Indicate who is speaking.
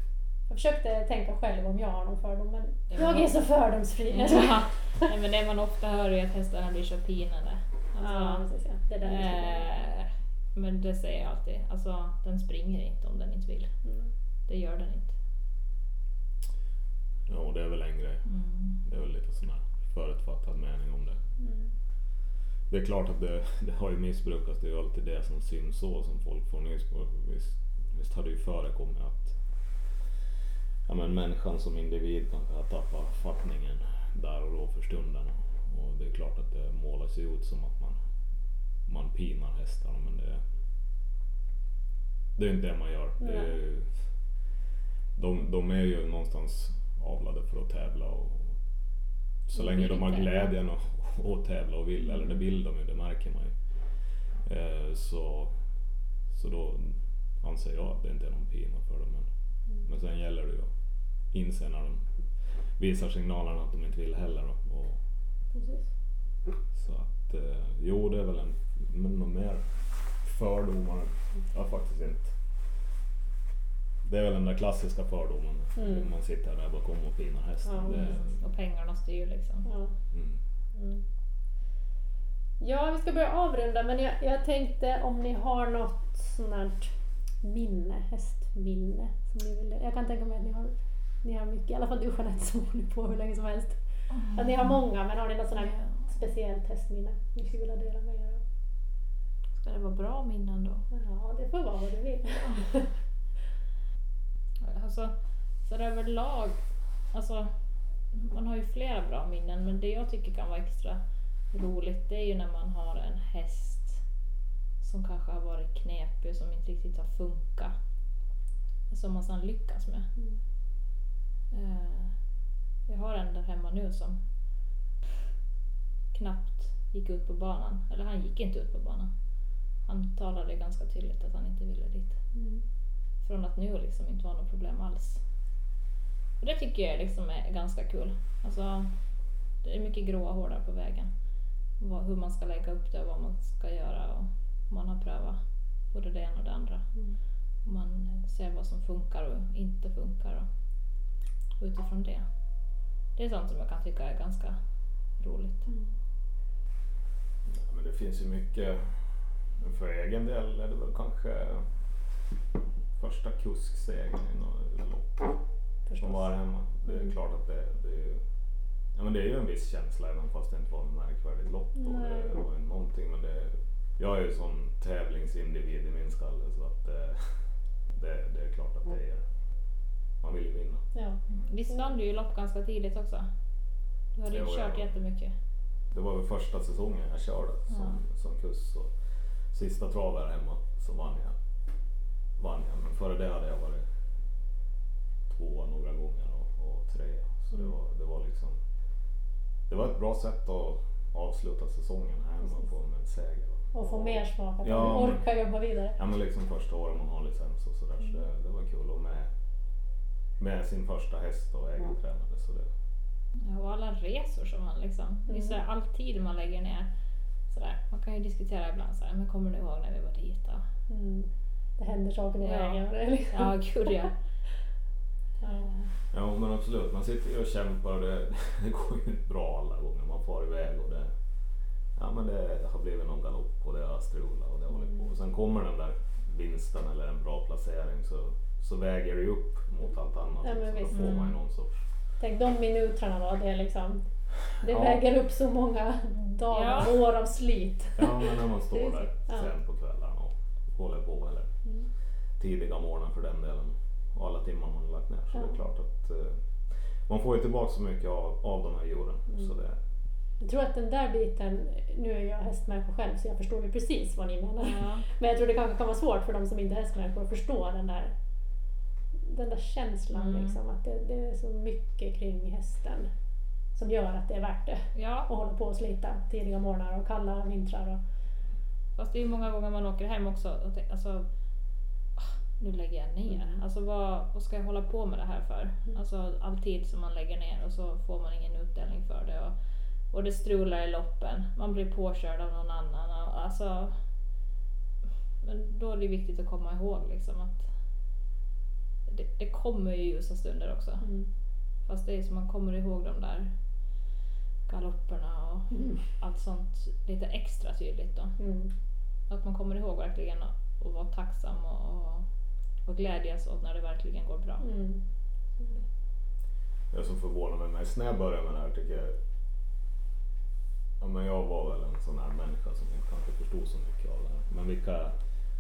Speaker 1: Jag försökte tänka själv om jag har någon fördom men
Speaker 2: Ja.
Speaker 1: jag är så fördomsfri.
Speaker 2: Ja. Nej, men det man ofta hör är att hästarna blir så pinade.
Speaker 1: Ja,
Speaker 2: Alltså,
Speaker 1: ja. Det är där det
Speaker 2: eh, men det säger jag alltid. Alltså, den springer inte om den inte vill.
Speaker 1: Mm.
Speaker 2: Det gör den inte.
Speaker 3: Ja, och det är väl en grej.
Speaker 2: Mm.
Speaker 3: Det är väl lite sån här förutfattad mening om det.
Speaker 1: Mm.
Speaker 3: Det är klart att det, det har ju missbrukats. Det är ju alltid det som syns så som folk får nys på. Visst, visst har det ju förekommit att ja, men människan som individ kanske har tappat fattningen där och då för stunden. Och det är klart att det målas ut som att man, man pinar hästarna men det, det är inte det man gör. Det är, de, de är ju någonstans avlade för att tävla och så länge de har glädjen att, att tävla och vill, eller det vill de ju, det märker man ju. Eh, så, så då anser jag att det inte är någon pina för dem. Men, men sen gäller det ju att inse när de visar signalerna att de inte vill heller. Och,
Speaker 1: Precis.
Speaker 3: så att, eh, jo det är väl en, men någon mer fördomar? Har faktiskt inte. Det är väl den där klassiska fördomen.
Speaker 1: Mm.
Speaker 3: Man sitter där bakom och pinar hästen.
Speaker 1: Ja,
Speaker 3: det,
Speaker 2: Och pengarna styr liksom.
Speaker 1: Ja.
Speaker 3: mm.
Speaker 1: Mm. Ja, vi ska börja avrunda men jag, jag tänkte om ni har något sånt här minne, hästminne. Som ni vill, jag kan tänka mig att ni har, ni har mycket, i alla fall du Jeanette som håller på hur länge som helst. Att ni har många men har ni något sånt här speciellt hästminne ni skulle vilja dela med er av?
Speaker 2: Ska det vara bra minnen då?
Speaker 1: Ja, det får vara vad du vill.
Speaker 2: Alltså, så överlag, alltså man har ju flera bra minnen men det jag tycker kan vara extra roligt det är ju när man har en häst som kanske har varit knepig och som inte riktigt har funkat. Som man sedan lyckas med.
Speaker 1: Mm.
Speaker 2: Eh, jag har en där hemma nu som knappt gick ut på banan. Eller han gick inte ut på banan. Han talade ganska tydligt att han inte ville dit.
Speaker 1: Mm.
Speaker 2: Från att nu liksom inte var något problem alls. Och det tycker jag liksom är ganska kul. Alltså, det är mycket gråa hår där på vägen. Vad, hur man ska lägga upp det och vad man ska göra. Och man har prövat både det ena och det andra.
Speaker 1: Mm.
Speaker 2: Man ser vad som funkar och inte funkar. Och utifrån det. Det är sånt som jag kan tycka är ganska roligt.
Speaker 1: Mm.
Speaker 3: Ja, men det finns ju mycket. Men för egen del är det väl kanske första kusksegern i något lopp som var hemma. Det är
Speaker 1: Mm.
Speaker 3: klart att det, det, är ju, ja, men det är ju en viss känsla även fast det inte var något märkvärdigt lopp. Och
Speaker 1: Nej.
Speaker 3: det var ju någonting, men det, jag är ju sån tävlingsindivid i min skalle så att det, det, det är klart att det är, man vill ju vinna.
Speaker 1: Ja.
Speaker 2: Visst vann du ju lopp ganska tidigt också? Du hade ju
Speaker 3: Jo,
Speaker 2: kört
Speaker 3: ja.
Speaker 2: jättemycket.
Speaker 3: Det var väl första säsongen jag körde som, som kusk. Så sista travet här hemma så vann jag. Vann jag. Men före det hade jag varit tvåa några gånger och, och trea. Så det,
Speaker 1: Mm.
Speaker 3: var, det var liksom Det var ett bra sätt att avsluta säsongen här hemma
Speaker 1: Precis.
Speaker 3: på en seger.
Speaker 1: Och få mer smak, att
Speaker 3: Ja,
Speaker 1: man orkar jobba vidare.
Speaker 3: Ja men liksom första året man har licens och sådär. Så det, det var kul. Och med, med sin första häst och egen tränare. Så det,
Speaker 2: Ja, och alla resor som man liksom, det är
Speaker 1: Mm.
Speaker 2: sådär, all tid man lägger ner. Sådär. Man kan ju diskutera ibland såhär, men kommer du ihåg när vi var dit då?
Speaker 1: Mm. Det händer saker på
Speaker 2: Ja.
Speaker 1: vägen. Liksom.
Speaker 2: Ja, gud ja.
Speaker 3: Ja men absolut, man sitter ju och kämpar och det, det går ju inte bra alla gånger. Man far iväg och det, ja, men det har blivit någon galopp och det har strulat och det har hållit på. Och sen kommer den där vinsten eller en bra placering så, så väger det ju upp mot allt annat.
Speaker 1: Ja, men
Speaker 3: så då får man ju någon sorts...
Speaker 1: Tänk de minuterna då, det är liksom det
Speaker 3: Ja.
Speaker 1: väger upp så många dagar
Speaker 2: Ja.
Speaker 1: och år av slit.
Speaker 3: Ja men när man står
Speaker 1: är
Speaker 3: där
Speaker 1: ja.
Speaker 3: sen på kvällarna och håller på eller
Speaker 1: Mm.
Speaker 3: tidiga morgnar för den delen och alla timmar man har lagt ner. Så
Speaker 1: Ja.
Speaker 3: det är klart att eh, man får ju tillbaka så mycket av, av de här djuren.
Speaker 1: Mm.
Speaker 3: Så det,
Speaker 1: Jag tror att den där biten, nu är jag hästmänniska själv så jag förstår ju precis vad ni menar.
Speaker 2: Ja.
Speaker 1: Men jag tror det kanske kan vara svårt för de som inte är hästmänniskor att förstå den där, den där känslan
Speaker 2: Mm.
Speaker 1: liksom. Att det, det är så mycket kring hästen som gör att det är värt det.
Speaker 2: ja,
Speaker 1: Att hålla på och slita tidiga morgnar och kalla vintrar. Och,
Speaker 2: fast det är ju många gånger man åker hem också och tänker, alltså, ah, nu lägger jag ner.
Speaker 1: Mm.
Speaker 2: Alltså vad, vad ska jag hålla på med det här för?
Speaker 1: Mm.
Speaker 2: Alltså all tid som man lägger ner och så får man ingen utdelning för det. Och, och det strular i loppen, man blir påkörd av någon annan. Och, alltså, men då är det viktigt att komma ihåg liksom att det, det kommer ju ljusa stunder också.
Speaker 1: mm.
Speaker 2: Fast det är som man kommer ihåg de där galopperna och
Speaker 1: Mm.
Speaker 2: allt sånt lite extra tydligt då.
Speaker 1: Mm.
Speaker 2: Att man kommer ihåg verkligen att att vara tacksam och, och, och glädjas åt när det verkligen går bra.
Speaker 1: Mm.
Speaker 3: det som förvånar mig mest när jag började med det här tycker jag Ja men jag var väl en sån här människa som inte kanske förstod så mycket av det här. Men vilka